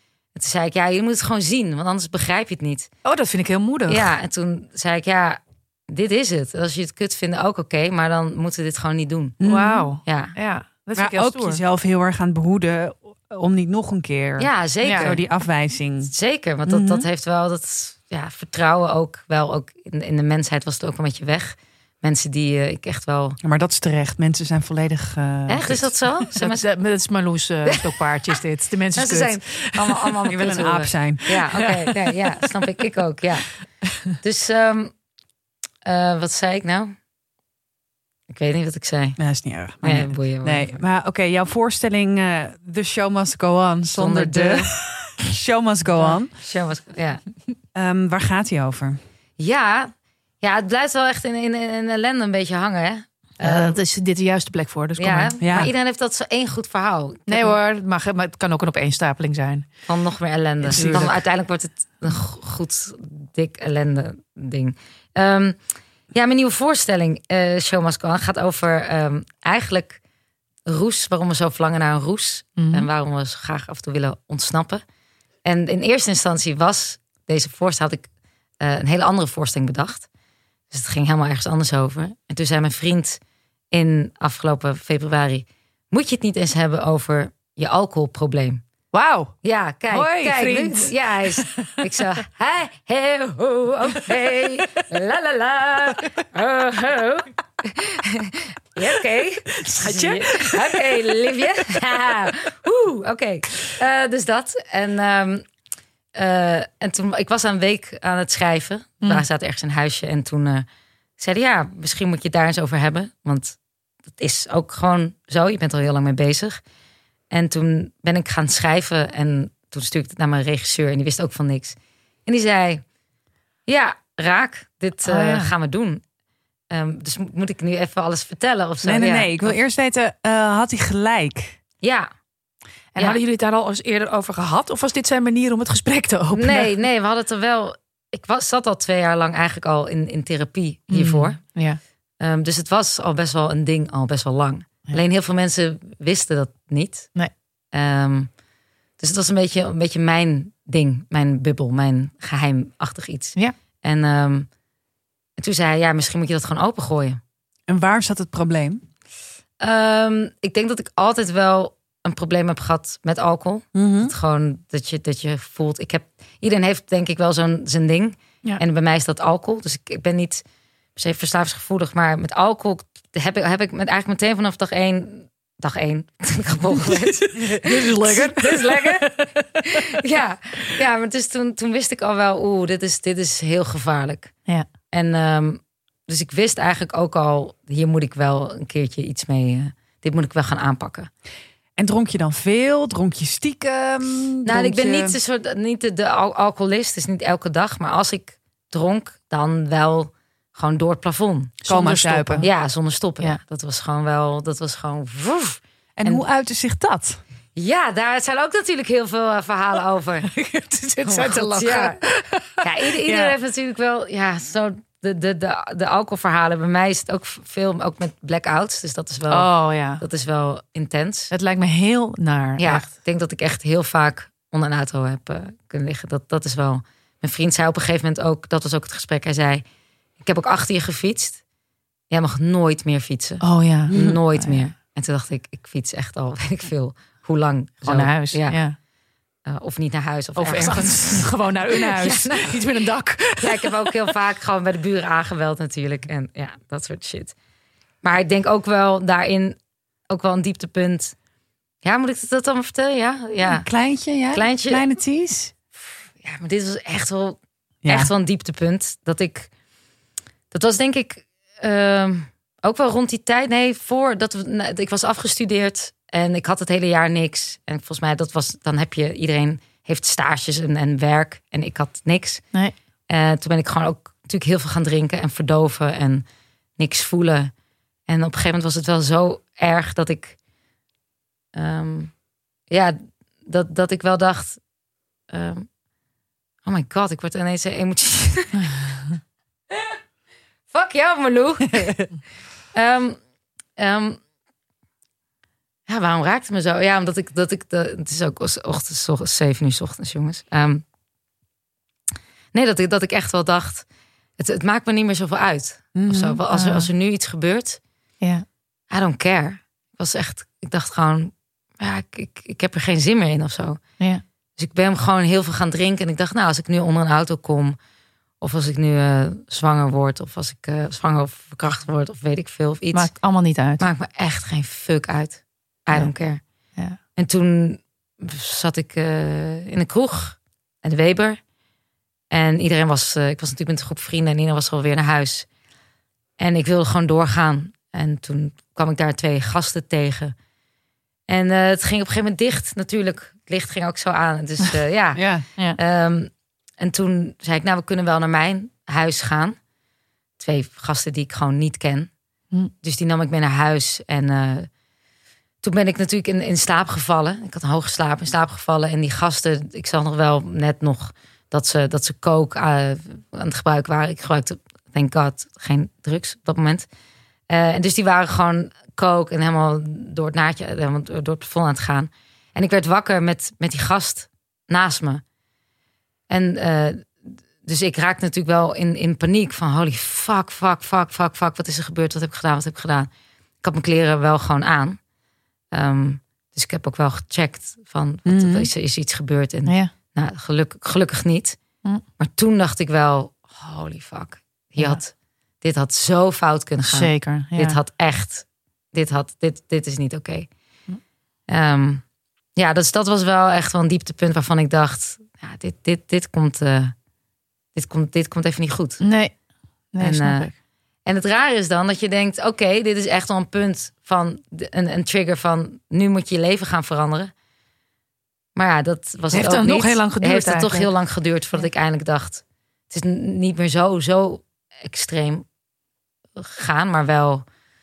En toen zei ik, ja, je moet het gewoon zien, want anders begrijp je het niet. Oh, dat vind ik heel moedig. Ja, en toen zei ik, ja, dit is het. Als je het kut vindt, ook oké, maar dan moeten we dit gewoon niet doen. Wauw. Ja, Ja, dat vind Maar ik heel ook stoer. jezelf heel erg aan het behoeden om niet nog een keer ja zeker. Door die afwijzing. Zeker, want dat, Mhm. dat heeft wel dat ja, vertrouwen ook wel. Ook in, in de mensheid was het ook een beetje weg. Mensen die eh, ik echt wel. Ja, maar dat is terecht. Mensen zijn volledig. eh, Echt, is dat zo? Zijn Dat, dat is Marloes uh, stokpaardje is dit. De mensen mensen zijn allemaal, allemaal Je wil een aap zijn. Ja, oké. nee, ja, snap ik. Ik ook, ja. Dus, ehm, eh, wat zei ik nou? Ik weet niet wat ik zei. Nee, is niet erg. Maar Nee, nee, boeien. nee. maar oké, jouw voorstelling eh The Show Must Go On. Zonder de... Show Must Go On. Show was- Ja. Ehm, waar gaat hij over? Ja, ja, het blijft wel echt in, in, in ellende een beetje hangen, hè? Eh, dat is dit de juiste plek voor, dus kom ja, maar. Ja. maar iedereen heeft dat zo één goed verhaal. Ik Nee hoor, het, mag, maar het kan ook een opeenstapeling zijn. Van nog meer ellende. Ja. Dan uiteindelijk wordt het een go- goed, dik ellende ding. Ehm, ja, mijn nieuwe voorstelling, eh Show Must Go On, gaat over ehm, eigenlijk roes. Waarom we zo verlangen naar een roes. Mhm. En waarom we zo graag af en toe willen ontsnappen. En in eerste instantie was deze voorstelling, had ik eh, een hele andere voorstelling bedacht. Dus het ging helemaal ergens anders over. En toen zei mijn vriend in afgelopen februari... moet je het niet eens hebben over je alcoholprobleem? Wauw. Ja, kijk, Hoi, kijk. vriend. nu- ja, hij is, ik zo, hi, hey, ho, oké, la la la, oh, ho. Ja, oké. Schatje. Oké, liefje. Ja, Oeh, oké. Eh, dus dat. En, ehm, eh, en toen, ik was aan een week aan het schrijven. Mm. Daar zaten ergens een huisje. En toen eh zeiden ja, misschien moet je het daar eens over hebben. Want dat is ook gewoon zo. Je bent er al heel lang mee bezig. En toen ben ik gaan schrijven. En toen stuurde ik het naar mijn regisseur. En die wist ook van niks. En die zei, ja, raak. Dit eh, Oh, ja. gaan we doen. Ehm, dus mo- moet ik nu even alles vertellen of zo? Nee, nee, Ja. nee. Ik wil eerst weten, eh, had hij gelijk? Ja, En Ja. hadden jullie het daar al eens eerder over gehad? Of was dit zijn manier om het gesprek te openen? Nee, nee, we hadden het er wel. Ik was, zat al twee jaar lang eigenlijk al in, in therapie hiervoor. Ja. Ehm, dus het was al best wel een ding, al best wel lang. Ja. Alleen heel veel mensen wisten dat niet. Nee. Ehm, dus het was een beetje, een beetje mijn ding, mijn bubbel, mijn geheimachtig iets. Ja. En, ehm, en toen zei hij, ja, misschien moet je dat gewoon opengooien. En waar zat het probleem? Ik denk dat ik altijd wel een probleem heb gehad met alcohol. Het gewoon dat je, dat je voelt. Ik heb, iedereen heeft denk ik wel zo'n zijn ding. Ja. En bij mij is dat alcohol. Dus ik, ik ben niet per se verslavingsgevoelig. Maar met alcohol heb ik, heb ik met, eigenlijk meteen vanaf dag één. Dag één. Dit is lekker. dit is lekker. ja, ja, maar dus toen, toen wist ik al wel, oeh, dit is, dit is heel gevaarlijk. Ja. En dus dus ik wist eigenlijk ook al, hier moet ik wel een keertje iets mee. eh, dit moet ik wel gaan aanpakken. En dronk je dan veel? Dronk je stiekem? Nou, Dronk ik ben je- niet, de soort, niet de, de al- alcoholist, dus niet elke dag. Maar als ik dronk, dan wel gewoon door het plafond. Coma Zonder zuipen. stoppen. Ja, zonder stoppen. Ja. Dat was gewoon wel, dat was gewoon. woef. En, En- hoe uitte zich dat? Ja, daar zijn ook natuurlijk heel veel eh, verhalen over. Het Oh, zijn te lachen. Ja, ja ieder, ieder Ja. heeft natuurlijk wel, ja, zo de, de, de, de alcoholverhalen. Bij mij is het ook veel, ook met blackouts. Dus dat is wel, Oh ja. dat is wel intens. Het lijkt me heel naar. Ja, Echt. ik denk dat ik echt heel vaak onder een auto heb eh, kunnen liggen. Dat, dat is wel. Mijn vriend zei op een gegeven moment ook, dat was ook het gesprek. Hij zei: Ik heb ook achter je gefietst. Jij mag nooit meer fietsen. Oh ja. Nooit Oh, ja. meer. En toen dacht ik: Ik fiets echt al, weet ik veel, hoe lang. Gewoon zo. naar huis. Ja. Ja. Eh, of niet naar huis. Of, Of ergens. Gewoon naar een huis. Ja, nou. Iets met een dak. Ja, ik heb ook heel vaak gewoon bij de buren aangebeld natuurlijk. En ja, dat soort shit. Maar ik denk ook wel daarin, ook wel een dieptepunt. Ja, moet ik dat dan vertellen? Ja, ja. Een kleintje, ja? Kleintje. Kleine Ties? ja maar dit was echt wel, Ja. echt wel een dieptepunt. Dat ik, dat was denk ik ehm, ook wel rond die tijd. Nee, voor dat we, nou, ik was afgestudeerd en ik had het hele jaar niks. En volgens mij dat was, dan heb je iedereen heeft stages en, en werk en ik had niks. Nee. Eh, toen ben ik gewoon ook natuurlijk heel veel gaan drinken en verdoven en niks voelen. En op een gegeven moment was het wel zo erg dat ik, ehm, ja, dat, dat ik wel dacht, ehm, oh my god, ik word ineens emotioneel. Fuck jou, Malou. Ehm, ehm, ja, waarom raakt het me zo? Ja, omdat ik dat ik de, het is ook ochtends, ochtends, zeven uur ochtends, jongens. Ehm, nee, dat ik dat ik echt wel dacht, het, het maakt me niet meer zoveel uit. Of zo. Wel, Als er als er nu iets gebeurt, Ja. I don't care. Ik was echt, ik dacht gewoon, ja, ik, ik, ik heb er geen zin meer in of zo. Ja. Dus ik ben gewoon heel veel gaan drinken. En ik dacht, nou, als ik nu onder een auto kom, of als ik nu eh, zwanger word, of als ik eh, zwanger of verkracht word, of weet ik veel, of iets, Maakt allemaal niet uit. maakt me echt geen fuck uit. I Ja. don't care. Ja. En toen zat ik eh, in een kroeg, en de Weber. En iedereen was, eh, ik was natuurlijk met een groep vrienden en Nina was alweer naar huis. En ik wilde gewoon doorgaan. En toen kwam ik daar twee gasten tegen. En eh, het ging op een gegeven moment dicht natuurlijk. Het licht ging ook zo aan. Dus eh, ja. Ja. Ja. Ehm, en toen zei ik, nou, we kunnen wel naar mijn huis gaan. Twee gasten die ik gewoon niet ken. Hm. Dus die nam ik mee naar huis. En eh, toen ben ik natuurlijk in, in slaap gevallen. Ik had een hoge slaap in slaap gevallen. En die gasten, ik zag nog wel net nog dat ze, dat ze coke eh, aan het gebruiken waren. Ik gebruikte, thank god, geen drugs op dat moment. Eh, en dus die waren gewoon coke en helemaal door het naadje, eh, helemaal door het plafond aan het gaan. En ik werd wakker met, met die gast naast me. En dus ik raakte natuurlijk wel in, in paniek van holy fuck, fuck, fuck, fuck, fuck. Wat is er gebeurd? Wat heb ik gedaan? Wat heb ik gedaan? Ik had mijn kleren wel gewoon aan. Ehm, dus ik heb ook wel gecheckt van wat, Mhm. is, er is iets gebeurd? En Ja. nou, gelukkig, gelukkig niet. Hm. Maar toen dacht ik wel, holy fuck. Hier Ja. had, dit had zo fout kunnen gaan. Zeker. Ja. Dit had echt, dit, had, dit, dit is niet oké. Hm. Ehm, ja, dus dat was wel echt wel een dieptepunt waarvan ik dacht, ja, dit, dit, dit, komt, eh, dit, komt, dit komt even niet goed. Nee. Nee, En, snap eh, ik. En het rare is dan dat je denkt, oké, dit is echt wel een punt van een, een trigger van nu moet je je leven gaan veranderen. Maar ja, dat was Heeft het ook dan nog niet. heel lang geduurd Heeft het toch heel lang geduurd voordat ik eindelijk dacht, het is niet meer zo, zo extreem gegaan, maar wel,